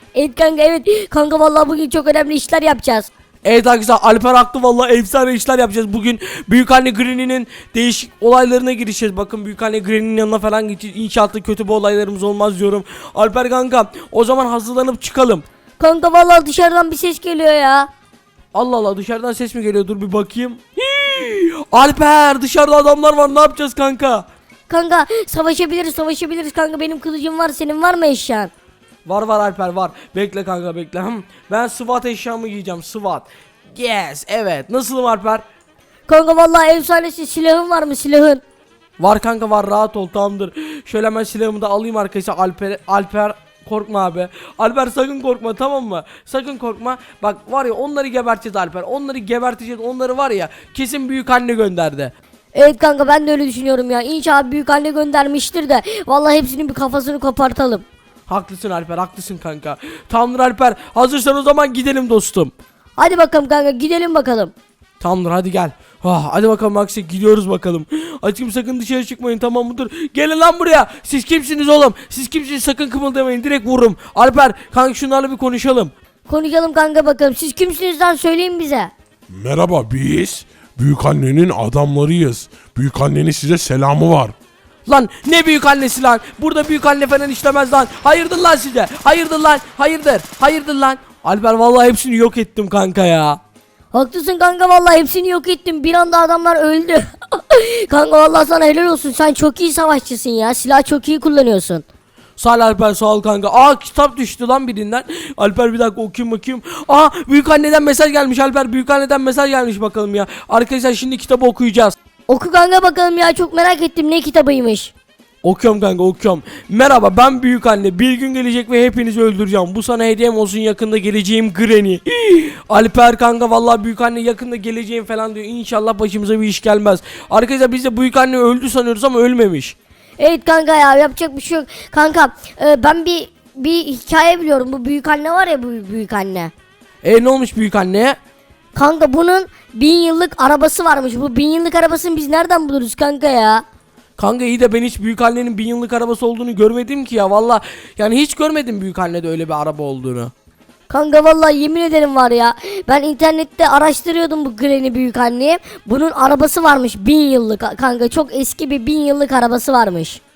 Evet kanka evet. Kanka vallahi bugün çok önemli işler yapacağız. Evet arkadaşlar Alper haklı vallahi efsane işler yapacağız. Bugün Büyükanne Granny'nin değişik olaylarına girişeceğiz. Bakın Büyükanne Granny'nin yanına falan gideceğiz. İnşallah kötü bir olaylarımız olmaz diyorum. Alper kanka o zaman hazırlanıp çıkalım. Kanka vallahi dışarıdan bir ses geliyor ya. Allah Allah dışarıdan ses mi geliyor? Dur bir bakayım. Hii! Alper dışarıda adamlar var. Ne yapacağız kanka? Kanka savaşabiliriz savaşabiliriz. Kanka benim kılıcım var senin var mı eşyan? Var var Alper var bekle kanka bekle Ben SWAT eşyamı giyeceğim SWAT Yes evet nasılım Alper Kanka vallahi efsanesi silahın var mı silahın? Var kanka var rahat ol tamamdır. Şöyle hemen silahımı da alayım arkadaşlar. Alper Alper korkma abi. Alper sakın korkma tamam mı? Sakın korkma. Bak var ya onları geberteceğiz Alper. Onları geberteceğiz. Onları var ya kesin büyük anne gönderdi. Evet kanka ben de öyle düşünüyorum ya. İnşallah büyük anne göndermiştir de vallahi hepsinin bir kafasını kopartalım. Haklısın Alper haklısın kanka. Tamamdır Alper. Hazırsan o zaman gidelim dostum. Hadi bakalım kanka gidelim bakalım. Tamamdır hadi gel. Ah, hadi bakalım Maxi gidiyoruz bakalım. Aşkım sakın dışarı çıkmayın tamam mıdır? Gelin lan buraya. Siz kimsiniz oğlum? Siz kimsiniz? Sakın kımıldamayın. Direkt vururum. Alper kanka şunlarla bir konuşalım. Konuşalım kanka bakalım. Siz kimsiniz lan söyleyin bize. Merhaba biz Büyükannenin adamlarıyız. Büyükannenin size selamı var. Lan ne büyük annesi lan. Burada büyük anne falan işlemez lan. Hayırdır lan size. Hayırdır lan. Hayırdır. Hayırdır lan. Alper vallahi hepsini yok ettim kanka ya. Haklısın kanka vallahi hepsini yok ettim. Bir anda adamlar öldü. kanka vallahi sana helal olsun. Sen çok iyi savaşçısın ya. Silah çok iyi kullanıyorsun. Sağ ol Alper sağ ol kanka. Aa kitap düştü lan birinden. Alper bir dakika okuyayım bakayım. Aa büyük anneden mesaj gelmiş Alper. Büyük anneden mesaj gelmiş bakalım ya. Arkadaşlar şimdi kitabı okuyacağız. Oku kanka bakalım ya çok merak ettim ne kitabıymış. Okuyorum kanka okuyorum. Merhaba ben büyük anne. Bir gün gelecek ve hepinizi öldüreceğim. Bu sana hediyem olsun yakında geleceğim Granny. Alper kanka vallahi büyük anne yakında geleceğim falan diyor. İnşallah başımıza bir iş gelmez. Arkadaşlar biz de büyük anne öldü sanıyoruz ama ölmemiş. Evet kanka ya yapacak bir şey yok. Kanka e, ben bir bir hikaye biliyorum. Bu büyük anne var ya bu büyük anne. E ne olmuş büyük anneye? Kanka bunun bin yıllık arabası varmış. Bu bin yıllık arabasını biz nereden buluruz kanka ya? Kanka iyi de ben hiç büyük annenin bin yıllık arabası olduğunu görmedim ki ya. Valla yani hiç görmedim büyük annede öyle bir araba olduğunu. Kanka vallahi yemin ederim var ya. Ben internette araştırıyordum bu Granny büyük anneye. Bunun arabası varmış bin yıllık kanka. Çok eski bir bin yıllık arabası varmış.